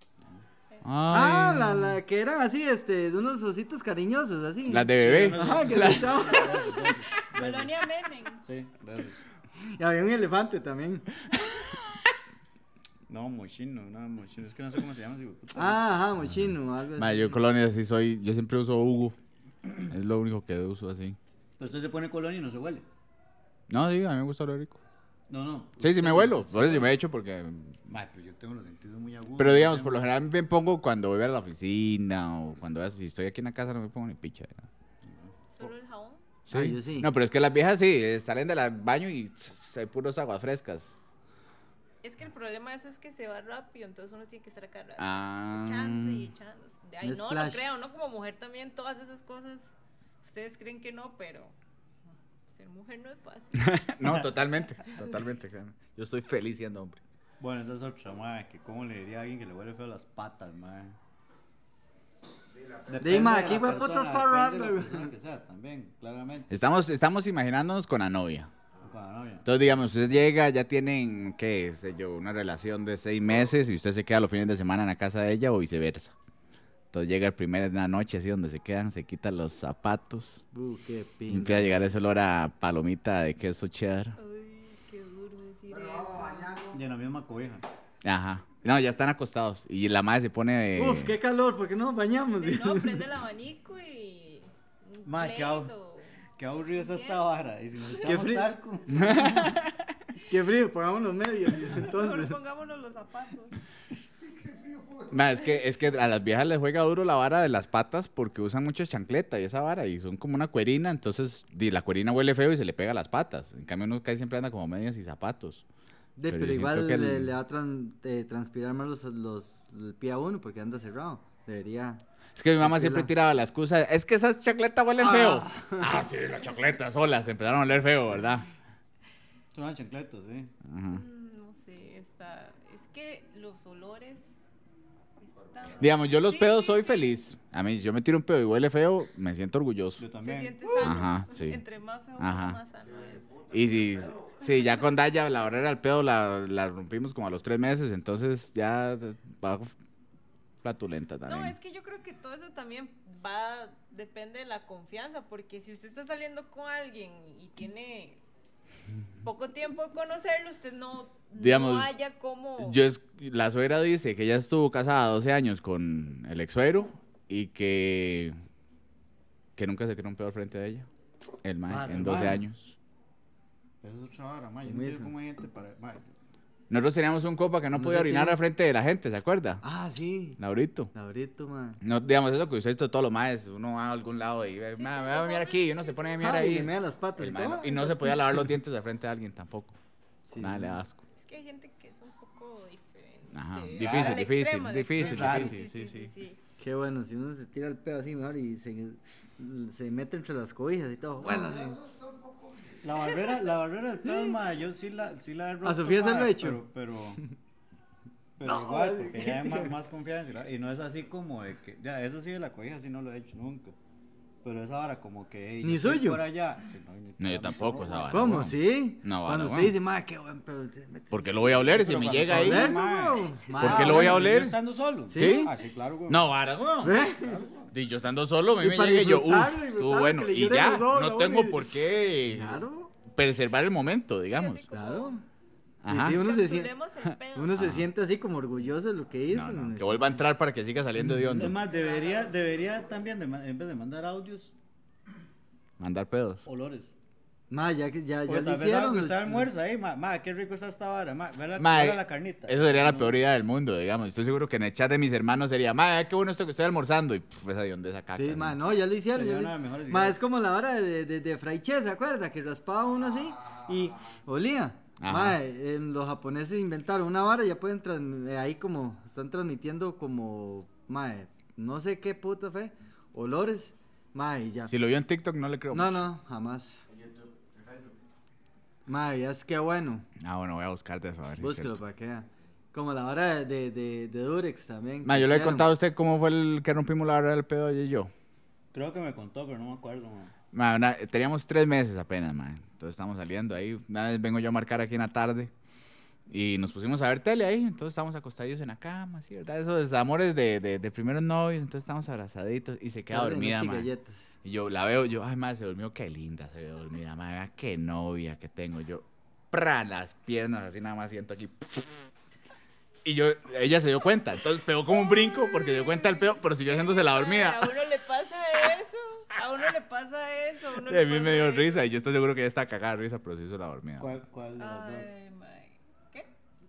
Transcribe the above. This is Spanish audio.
Pooh. Ah, Ay, la, la que eran así, este, de unos ositos cariñosos, así. la de bebé. Ajá, que la echaba. Besos. Colonia Menem. Sí, besos. Y había un elefante también. No, mochino, no, mochino. Es que no sé cómo se llama. ese hijo de puta. Ah, ajá, mochino, algo Ma, así. yo colonia sí soy. Yo siempre uso Hugo. Es lo único que uso así. Pero usted se pone colonia y no se huele. No, sí, a mí me gusta lo rico. No, no. Sí, sí me usted- vuelo. Por eso sí me he hecho porque. Ay, pero yo tengo los sentidos muy agudos. Pero digamos, por lo general me pongo cuando voy a la oficina o cuando si estoy aquí en la casa no me pongo ni picha. ¿verdad? Solo Oh. el jabón. Sí. Ah, yo sí. No, pero es que las viejas sí, eh, salen del baño y tss, hay puros aguas frescas. Es que el problema de eso es que se va rápido, entonces uno tiene que estar acá rápido. Ah. echándose y echándose. Ay, Un no, splash. no creo, ¿no? Como mujer también todas esas cosas, ustedes creen que no, pero ser mujer no es fácil. No, totalmente, totalmente. créeme. Yo estoy feliz siendo hombre. Bueno, esa es otra, madre. Que cómo le diría a alguien que le huele feo las patas, madre. De ahí, mae, aquí, fue hueputas, para La rato. persona que sea, también, claramente. Estamos, estamos imaginándonos con la novia. O Con la novia. Entonces, digamos, usted llega, ya tienen, qué sé yo, una relación de seis meses y usted se queda los fines de semana en la casa de ella o viceversa. Entonces llega el primer de la noche, así donde se quedan, se quitan los zapatos. Uh, qué Y pinta. empieza a llegar ese olor a palomita de queso cheddar. Ay, qué duro decir Pero eso. vamos mañana. Y en la misma cobija. Ajá. No, ya están acostados. Y la madre se pone de... Uf, qué calor, ¿por qué no nos bañamos? De, No, prende el abanico y. un Ma, qué ab- pleito. Qué aburrido es esta vara. Y si nos echamos frío. talco. Qué frío, pongamos los medios, dice, Mejor entonces. pongámonos los zapatos. Ma, es, que, es que a las viejas les juega duro la vara de las patas porque usan mucho chancleta y esa vara y son como una cuerina, entonces di, la cuerina huele feo y se le pega a las patas. En cambio uno casi siempre anda como medias y zapatos. De- Pero pero, yo igual siento que le, el- le va a tran- eh, transpirar más los, los, el pie a uno porque anda cerrado. Debería. Es que mi mamá siempre Tranquila. tiraba la excusa, es que esas chancletas huelen feo. Ah, sí, las chancletas solas empezaron a oler feo, ¿verdad? Son unas chancletas, sí. Ajá. Mm, No sé, está. Es que los olores. están- Digamos, yo los Sí, pedos sí, soy sí. feliz. A mí, yo me tiro un pedo y huele feo, me siento orgulloso. Yo Se también. siente sano. Ajá, sí. Entre más feo, Ajá. más sano es. Y si, sí, ya con Daya la barrera al pedo la, la rompimos como a los tres meses, entonces ya va flatulenta también. No, es que yo creo que todo eso también va, depende de la confianza, porque si usted está saliendo con alguien y tiene poco tiempo de conocerlo, usted no, Digamos, no haya como... Yo es- la suegra dice que ella estuvo casada 12 años con el ex suegro y que, que nunca se tiró un pedo al frente de ella. El mae, Vale, en 12 vale. años. Pero es otra vara, ma. Yo Lo no entiendo mismo. cómo hay gente para. ma, Nosotros teníamos un copa que no, No podía se orinar tiró. al frente de la gente, ¿se acuerda? Ah, sí. Laurito. Laurito, man. No, digamos, eso que usted esto todos los maes, uno va a algún lado y ve, Sí, "Ma, sí, me voy a los mirar hombres, aquí, y uno sí, se pone a sí. mirar Ah, y ahí. le mea las patas. El y mae todo. no- y no se podía lavar los dientes de frente a alguien tampoco. Sí. Nada, le da asco. Es que hay gente que es un poco diferente. Ajá, al difícil, difícil, extremo, al difícil, extremo. difícil, sí, sí. Qué bueno, si uno se tira el pedo así mejor y se, se mete entre las cobijas y todo. Bueno, sí. La barrera, la barrera del pedo, ma, yo sí la, sí la he roto. Sofía se ma, lo he hecho? Pero. Pero, pero igual, porque ya hay más, más confianza. y la- Y no es así como de que. Ya, eso sí de la cobija, sí no lo he hecho nunca. Pero esa vara como que. ey, Ni yo estoy suyo. Por allá. Sí, no, ni- No, yo tampoco esa vara. ¿Cómo? weón. ¿Sí? No, Cuando vale, usted bueno. dice, madre, qué buen pedo. usted mete- ¿Por qué lo voy a oler si Pero me cuando llega ahí? son- ¿Eh? ma. Ma. ¿Por qué lo voy a Ah, bueno, oler? ¿Yo estando solo? ¿Sí? Ah, sí, claro, güey. No, vara, weón. ¿Eh? Y yo estando solo, a mí Y me para llega y yo, disfrutar, uff, disfrutar estuvo que bueno. le Y lloren ya, los ojos, no la tengo bola y- por qué Claro, preservar el momento, digamos. así como- claro. Ajá. Y si uno se siente... Encapsulemos el pedo. Uno se siente así como orgulloso de lo que hizo. No, no, ¿no? que vuelva a entrar para que siga saliendo de Es onda. más, debería, debería también, de ma- en vez de mandar audios, Mandar pedos. olores. Ma, ya que ya, O ya tal lo vez algo hicieron. que el- usted almuerza, eh, ma, ma, qué rico está esta vara, ma, ve la, Mae, ve la carnita. Eso sería la No. peor idea del mundo, digamos. Estoy seguro que en el chat de mis hermanos sería, madre, qué bueno esto que estoy almorzando. Y pff, esa de onda esa caca. Sí, ¿no? ma, no, ya lo hicieron. ya Sería lo- una de las mejores Ma, ideas. es como la hora de, de, de Fray Che, ¿se acuerda? Que raspaba uno así y olía. Ah. Ajá. Ma, eh, los japoneses inventaron una vara, ya pueden tran- eh, ahí como, están transmitiendo como, ma, eh, no sé qué puta fe, olores, ma, y ya. Si lo vio en TikTok, no le creo. no, mucho. no, jamás. Ma, ya es que bueno, Ah, bueno, voy a buscarte eso. A ver si es búsquelo cierto. para que vea. Como la hora de, de, de, de Durex también. Ma, que yo le he hicieron. contado a usted cómo fue el que rompimos la barrera del pedo ella y yo. Creo que me contó, pero no me acuerdo, ma. Ma, una- teníamos tres meses apenas, ma. Entonces estamos saliendo ahí. Una vez vengo yo a marcar aquí en la tarde. Y nos pusimos a ver tele ahí. Entonces estábamos acostaditos en la cama, ¿sí? ¿Verdad? Esos amores de, de, de primeros novios. Entonces estábamos abrazaditos y se queda Tarde, dormida, noche y ma. galletas. Y yo la veo, yo, ay, madre, se durmió, qué linda se ve dormida, madre, vea qué novia que tengo. Yo, pra, las piernas así nada más siento aquí. Y yo, ella se dio cuenta, entonces pegó como un brinco porque se dio cuenta el peo, pero siguió haciéndose la Ay, dormida. Ah, A uno le pasa eso. A uno le pasa eso. A, uno Y le a mí me pasa dio eso. risa y yo estoy seguro que ella está cagada de risa, pero se hizo la dormida. ¿Cuál, cuál de las dos? Ay, mae. ¿Qué?